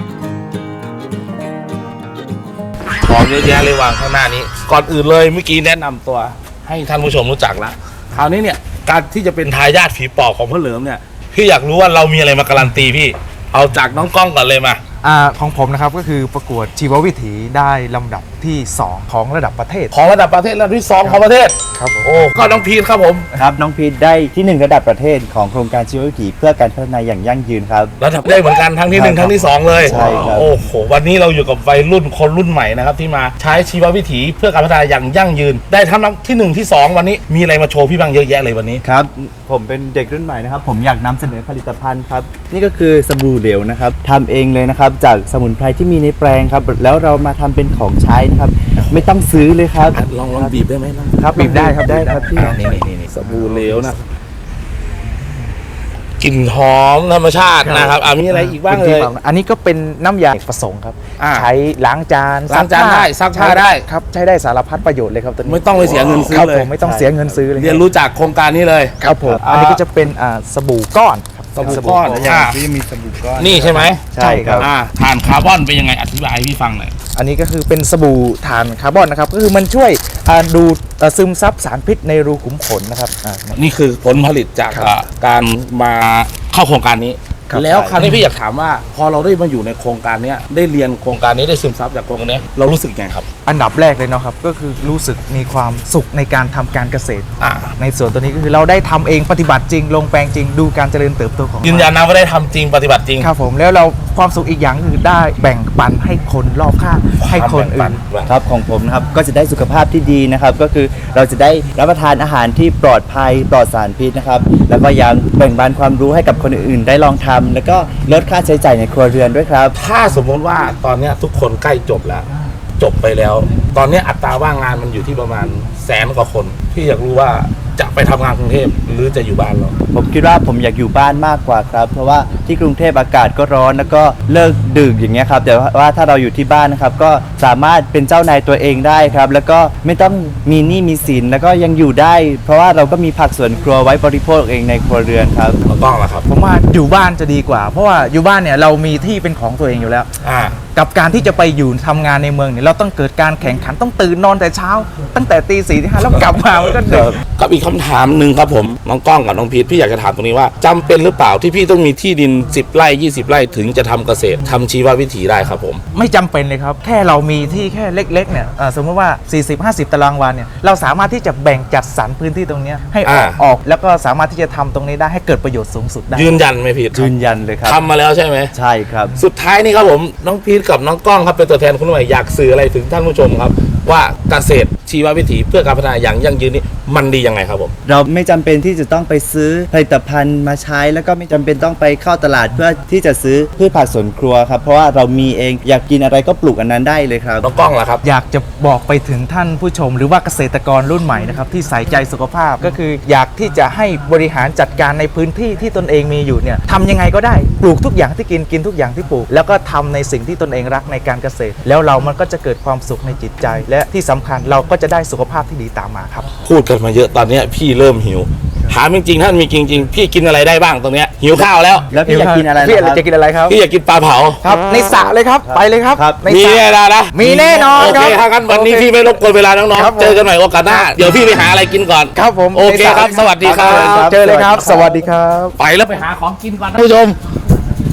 ของเยอะแยะเลยวางข้างหน้านี้ ก่อนอื่นเลยเมื่อกี้แนะนำตัว ให้ท่านผู้ชมรู้จักแล้วคราวนี้เนี่ยการที่จะเป็นทายาทผีปอบของพ่อเหลิมเนี่ยพี่อยากรู้ว่าเรามีอะไรมาการันตีพี่ เอาจากน้องกล้องก่อนเลยมา อาของผมนะครับก็คือประกวดชีววิถีได้ลำดับที่ 2 ของระดับประเทศ ของระดับประเทศระดับที่สองของประเทศ ครับผม โอ้ก็น้องพีทครับผม ครับน้องพีทได้ที่1ระดับประเทศของโครงการชีววิถีเพื่อการพัฒนาอย่างยั่งยืนครับ ระดับได้เหมือนกันทั้งที่หนึ่งใช่ครับทั้งที่สองเลยใช่ครับ โอ้โหวันนี้เราอยู่กับวัยรุ่นคนรุ่นใหม่นะครับที่มาใช้ชีววิถีเพื่อการพัฒนาอย่างยั่งยืน ได้ทั้งที่หนึ่งที่สองวันนี้มีอะไรมาโชว์พี่บางเยอะแยะเลยวันนี้ครับผมเป็นเด็กรุ่นใหม่นะครับผมอยากนำเสนอผลิตภัณฑ์ครับนี่ก็คือสบู่เหลวนะครับทำเองเลยนะครับจากสมุนไพรที่มีในแปลงครับ แล้วเรามาทำเป็นของใช้นะครับ ไม่ต้องซื้อเลยครับลองลองบีบได้ไหมน้องครับบีบได้ครับได้ครับพี่ นี่นี่นี่สบู่เหลวนะกลิ่นหอมธรรมชาตินะครับอ่ามีอะไรอีกบ้างเลยอันนี้ก็เป็นน้ำยาประสงค์ครับ อ่าใช้ล้างจานล้างจานได้ซักผ้าได้ ครับใช้ได้สารพัดประโยชน์เลยครับตัวนี้ไม่ต้องไปเสียเงินซื้อครับเลยผมไม่ต้องเสียเงินซื้อเลยเรียนรู้จากโครงการนี้เลย ครับผมอ่าอันนี้ก็จะเป็นอ่าสบู่ก้อนครั บสบู่ก้อนเป็อ่า ที่มีสบู่ก้อนนี่ใช่ไหมใช่ครับ อ่าฐานคาร์บอนเป็นยังไงอธิบายให้พี่ฟังหน่อยอันนี้ก็คือเป็นสบู่ถ่านคาร์บอนนะครับ ก็คือมันช่วยอ่าดูดอ่าซึมซับสารพิษในรูขุมขนนะครับอ่า นี่คือผลผลิตจากครับ อ่าการมาเข้าโครงการนี้ ครับแล้วคราวนี้พี่อยากถามว่า พอเราได้มาอยู่ในโครงการเนี้ยได้เรียนโครงการนี้ได้ซึมซับจากโครงการนี้เรารู้สึกยังไงครับ อันดับแรกเลยเนาะครับ ก็คือรู้สึกมีความสุขในการทำการเกษตร อ่า ในส่วนตัวนี้ก็คือเราได้ทำเองปฏิบัติจริง ลงแปลงจริง ดูการเจริญเติบโตของมัยืนยันนะว่าได้ทำจริงปฏิบัติจริง ครับผมแล้วเราความสุขอีกอย่างคือได้แบ่งปันให้คนรอบข้างให้คนอื่น ครับของผมนะครับก็จะได้สุขภาพที่ดีนะครับ ก็คือเราจะได้รับประทานอาหารที่ปลอดภัยปลอดสารพิษนะครับ แล้วก็ยังแบ่งปันความรู้ให้กับคนอื่นๆ ได้ลองทำแล้วก็ลดค่าใช้จ่ายในครัวเรือนด้วยครับ ถ้าสมมติว่าตอนเนี้ยทุกคนใกล้จบแล้ว จบไปแล้ว ตอนเนี้ยอัตราว่างงานมันอยู่ที่ประมาณแสนกว่าคน พี่อยากรู้ว่าจะไปทำงานกรุงเทพหรือจะอยู่บ้านเราผมคิดว่าผมอยากอยู่บ้านมากกว่าครับ เพราะว่าที่กรุงเทพอากาศก็ร้อนแล้วก็เลิกดึกอย่างเงี้ยครับแต่ว่าถ้าเราอยู่ที่บ้านนะครับ ก็สามารถเป็นเจ้านายตัวเองได้ครับ แล้วก็ไม่ต้องมีหนี้มีสินแล้วก็ยังอยู่ได้ เพราะว่าเราก็มีผักสวนครัวไว้บริโภคเองในครัวเรือนครับถูกต้องแล้วครับ ผมว่าอยู่บ้านจะดีกว่า เพราะว่าอยู่บ้านเนี่ยเรามีที่เป็นของตัวเองอยู่แล้วอ่ากับการที่จะไปอยู่ทำงานในเมืองเนี่ยเราต้องเกิดการแข่งขันต้องตื่นนอนแต่เช้า ตั้งแต่ตีสี่ที่ห้าแล้วกลับมามันก็ดึกกับอีกคำถามหนึ่งครับผมน้องก้องกับน้องพีทพี่อยากจะถามตรงนี้ว่าจำเป็นหรือเปล่าที่พี่ต้องมีที่ดิน 10 ไร่ 20 ไร่ถึงจะทำเกษตรทำชีววิถีได้ครับผม ไม่จำเป็นเลยครับ แค่เรามีที่แค่เล็กๆเนี่ยเอ่อสมมติว่า 40-50 ตารางวาเนี่ยเราสามารถที่จะแบ่งจัดสรรพื้นที่ตรงเนี้ยให้ออกอ่า ออก แล้วก็สามารถที่จะทำตรงนี้ได้ให้เกิดประโยชน์สูงสุดได้ ยืนยันไหมพีทยืนยันเลยครับ ทำมาแล้วใช่ไหม ใช่ครับ สุดท้ายนี่ครับผมน้องพีทกับน้องก้องครับเป็นตัวแทนคนรุ่นใหม่อยากสื่ออะไรถึงท่านผู้ชมครับ ว่าเกษตรชีววิถีเพื่อการพัฒนาอย่างยั่งยืนนี้ มันดียังไงครับผม เราไม่จำเป็นที่จะต้องไปซื้อผลิตภัณฑ์มาใช้ แล้วก็ไม่จำเป็นต้องไปเข้าตลาดเพื่อที่จะซื้อพืชผักสวนครัวครับเพราะว่าเรามีเองอยากกินอะไรก็ปลูกอันนั้นได้เลยครับ น้องก้องล่ะครับ อยากจะบอกไปถึงท่านผู้ชม หรือว่าเกษตรกรรุ่นใหม่นะครับที่ใส่ใจสุขภาพก็คืออยากที่จะให้บริหารจัดการในพื้นที่ที่ตนเองมีอยู่เนี่ยทำยังไงก็ได้ปลูกทุกอย่างที่กินกินทุกอย่างที่ปลูก แล้วก็ทำในสิ่งที่ตนเองรักในการเกษตร แล้วเรามันก็จะเกิดความสุขในจิตใจ และที่สำคัญเราก็จะได้สุขภาพที่ดีตามมาครับ พูดกันมาเยอะตอนเนี้ยพี่เริ่มหิวถามจริงๆท่านมีจริงๆพี่กินอะไรได้บ้างตรงเนี้ยหิวข้าวแล้วแล้วพี่อยากกินอะไรพี่นะครับจะกินอะไรครับพี่อยากกินปลาเผาครับในสระเลยครับไปเลยครับครับในมีสระแน่นอนนะมีแน่นอนโอคเครับถ้างั้นวันนี้โอเคพี่ไม่รบกวนเวลาน้องครับผม ๆเจอกันใหม่โอกาสหน้าเดี๋ยวพี่ไปหาอะไรกินก่อน ครับผมโอเคครับสวัสดีครับ เจอเลยครับ สวัสดีครับ ไปแล้วไปหาของกินก่อนท่านผู้ชม